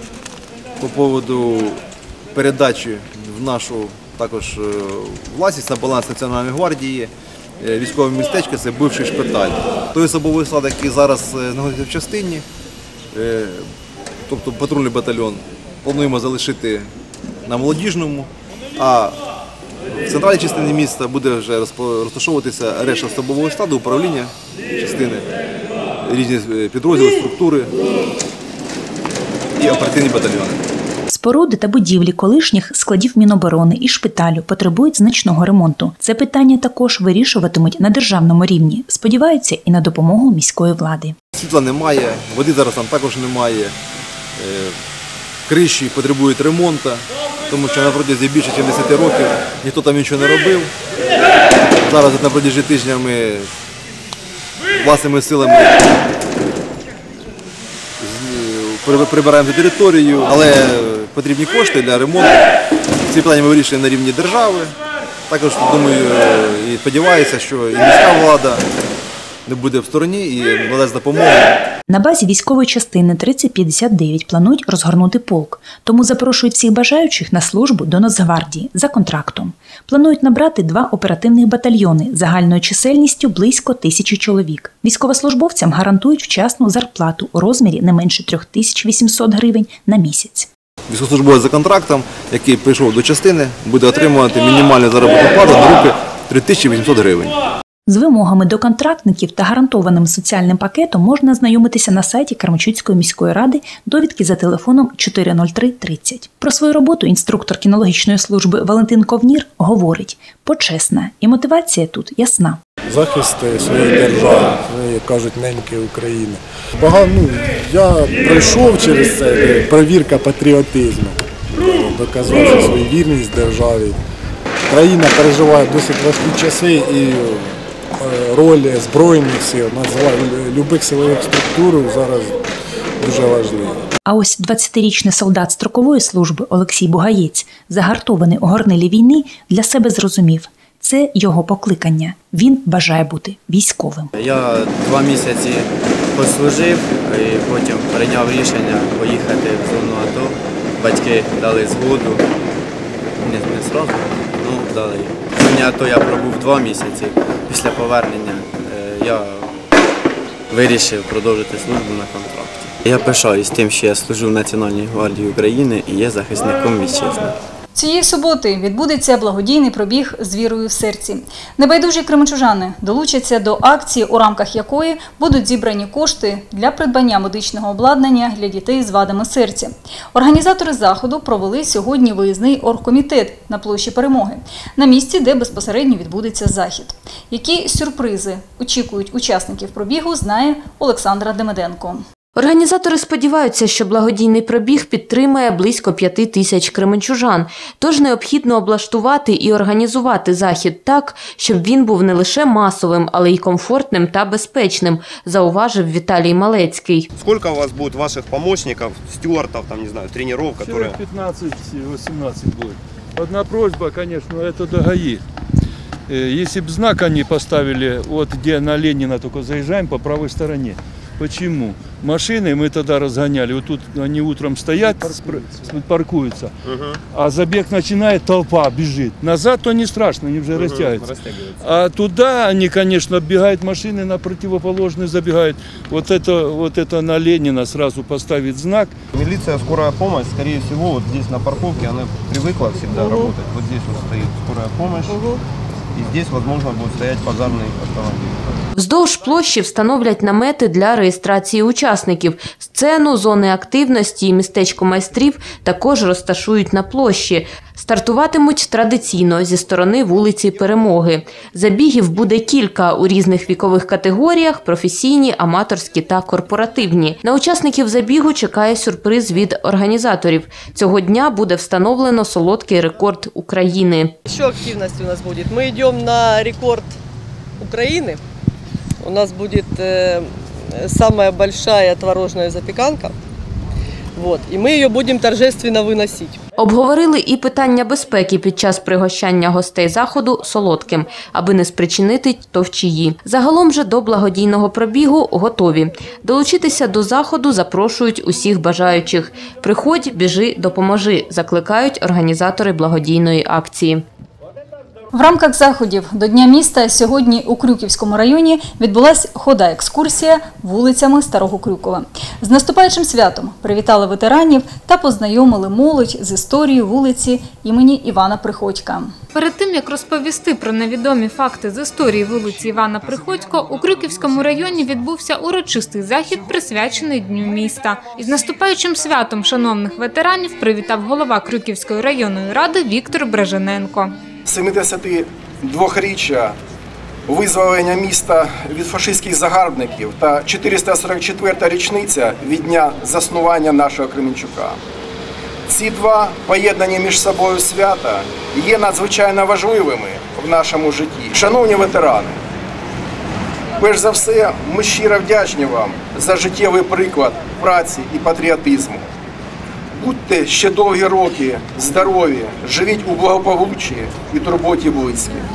по поводу передачі в нашу також е, власність на баланс Національної гвардії. е, Військове містечко це бивший шпиталь. Той особовий склад, який зараз е, знаходиться в частині, тобто патрульний батальйон, плануємо залишити на молодіжному, а в центральній частині міста буде вже розташовуватися решта особового складу, управління частини, різні підрозділи, структури і оперативні батальйони. Споруди та будівлі колишніх складів Міноборони і шпиталю потребують значного ремонту. Це питання також вирішуватимуть на державному рівні. Сподіваються і на допомогу міської влади. Світла немає, води зараз там також немає. Е, криші потребують ремонту, тому що на протязі більше ніж 10 років ніхто там нічого не робив. Зараз на протязі тижня ми власними силами при- прибираємо цю територію, але потрібні кошти для ремонту. Ці питання ми вирішуємо на рівні держави. Також думаю і сподіваюся, що і міська влада не буде в стороні і надасть допомогу. На базі військової частини 3059 планують розгорнути полк, тому запрошують всіх бажаючих на службу до Нацгвардії за контрактом. Планують набрати два оперативних батальйони загальною чисельністю близько тисячі чоловік. Військовослужбовцям гарантують вчасну зарплату у розмірі не менше 3800 гривень на місяць. Військовослужбовець за контрактом, який прийшов до частини, буде отримувати мінімальну заробітну плату на руки 3800 гривень. З вимогами до контрактників та гарантованим соціальним пакетом можна ознайомитися на сайті Кармачуцької міської ради довідки за телефоном 40330. Про свою роботу інструктор кінологічної служби Валентин Ковнір говорить: почесна і мотивація тут ясна. захист е, своєї держави, своєї кажуть неньки України. Багато, ну, я пройшов через це е, перевірка патріотизму, е, доказав свою вірність державі. Країна переживає досить важкі часи і роль збройних сил, любих силових структур зараз дуже важлива. А ось 20-річний солдат строкової служби Олексій Бугаєць, загартований у горнилі війни, для себе зрозумів. Це його покликання. Він бажає бути військовим. Я два місяці послужив і потім прийняв рішення поїхати в зону АТО. Батьки дали згоду. Не, не сразу, ну дали. В то я пробув два місяці. Після повернення е, я вирішив продовжити службу на контракті. Я пишаюсь тим, що я служу в Національній гвардії України і є захисником вітчизни. Цієї суботи відбудеться благодійний пробіг з вірою в серці. Небайдужі кременчужани долучаться до акції, у рамках якої будуть зібрані кошти для придбання медичного обладнання для дітей з вадами серця. Організатори заходу провели сьогодні виїзний оргкомітет на площі перемоги, на місці, де безпосередньо відбудеться захід. Які сюрпризи очікують учасників пробігу, знає Олександра Демиденко. Організатори сподіваються, що благодійний пробіг підтримає близько п'яти тисяч кременчужан, тож необхідно облаштувати і організувати захід так, щоб він був не лише масовим, але й комфортним та безпечним, зауважив Віталій Малецький. Скільки у вас буде ваших помічників, стюартів, там не знаю, тренерів, які... 15-18 буде. Одна просьба, звісно, це до ГАІ. Якщо б знак вони поставили, от де на Леніна тільки заїжджаємо по правій стороні. Почему? Машины мы тогда разгоняли, вот тут они утром стоят, с- паркуются, а забег начинает, толпа бежит. Назад то не страшно, они уже растягиваются. А туда они, конечно, оббегают машины на противоположный забегают. Вот это, вот это на Ленина сразу поставить знак, Милиция, скорая помощь, скорее всего, вот здесь на парковке, она привыкла всегда работать. Вот здесь вот стоит скорая помощь, и здесь, возможно, будет стоять пожарный автомобиль. Вздовж площі встановлять намети для реєстрації учасників. Сцену, зони активності і містечко майстрів також розташують на площі. Стартуватимуть традиційно зі сторони вулиці Перемоги. Забігів буде кілька у різних вікових категоріях: професійні, аматорські та корпоративні. На учасників забігу чекає сюрприз від організаторів. Цього дня буде встановлено солодкий рекорд України. Еще активность у нас будет. Мы идем на рекорд Украины. У нас будет э, самая большая творожная запеканка. Вот. І ми її будемо торжественно виносити. Обговорили і питання безпеки під час пригощання гостей заходу солодким, аби не спричинити товчії. Загалом же до благодійного пробігу готові. Долучитися до заходу запрошують усіх бажаючих. Приходь, біжи, допоможи, закликають організатори благодійної акції. В рамках заходів до Дня міста сьогодні у Крюківському районі відбулася хода екскурсія вулицями Старого Крюкова. З наступаючим святом привітали ветеранів та познайомили молодь з історією вулиці імені Івана Приходька. Перед тим як розповісти про невідомі факти з історії вулиці Івана Приходько, у Крюківському районі відбувся урочистий захід, присвячений Дню міста. Із наступаючим святом шановних ветеранів привітав голова Крюківської районної ради Віктор Брежененко. 72-річчя визволення міста від фашистських загарбників та 444-та річниця від дня заснування нашого Кременчука. Ці два поєднані між собою свята є надзвичайно важливими в нашому житті. Шановні ветерани, перш за все, ми щиро вдячні вам за життєвий приклад праці і патріотизму. Будьте ще довгі роки здорові, живіть у благополуччі і турботі близьких.